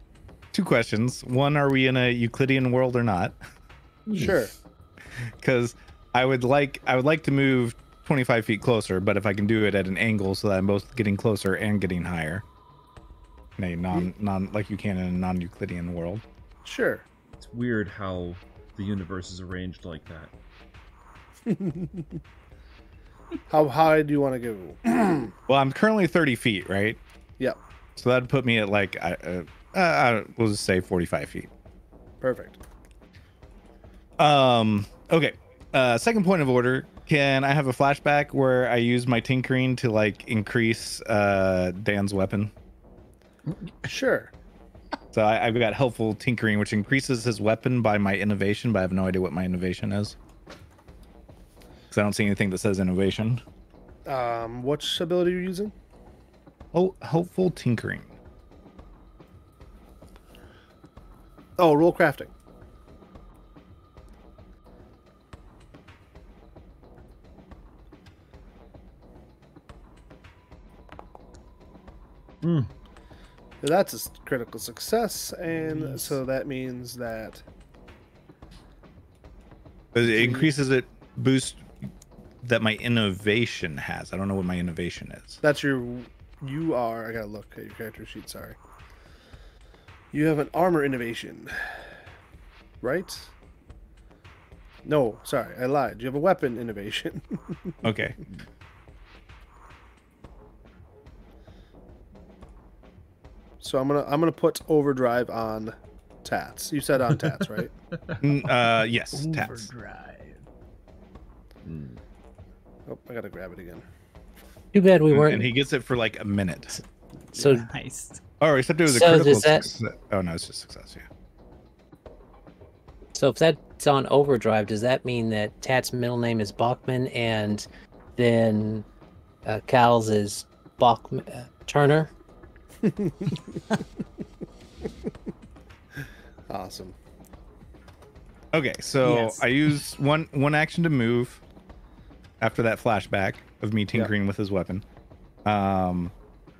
two questions. One, are we in a Euclidean world or not? Sure. Because I would like I would like to move 25 feet closer, but if I can do it at an angle so that I'm both getting closer and getting higher. Nay, non non like you can in a non-Euclidean world. Sure. it's weird how the universe is arranged like that How high do you want to go? Well, I'm currently 30 feet, right? Yep. So that'd put me at like I uh, uh, I- we'll just say 45 feet. Perfect. Um. Okay. Uh. Second point of order. Can I have a flashback where I use my tinkering to like increase uh Dan's weapon? Sure. So I, I've got helpful tinkering, which increases his weapon by my innovation, but I have no idea what my innovation is. 'Cause So I don't see anything that says innovation. Um, which ability are you using? Oh, helpful tinkering. Oh, roll crafting. Mm. So that's a s- critical success, and so that means that It increases it boost that my innovation has. I don't know what my innovation is. that's your you are. I gotta look at your character sheet. Sorry, you have an armor innovation, right? No, sorry, I lied. You have a weapon innovation. Okay. so I'm gonna I'm gonna put overdrive on tats. You said on tats, right? Mm, uh, yes. Tats. Overdrive. Mm. Oh, I gotta grab it again. Too bad we And weren't. he gets it for like a minute. so Nice. Oh, except it was a So critical does that- success. Oh no, it's just success. Yeah. so if that's on overdrive, does that mean that Tat's middle name is Bachman and then uh, Cal's is Bachman uh, Turner? Awesome. Okay, so Yes. I use one one action to move after that flashback of me tinkering with his weapon. Um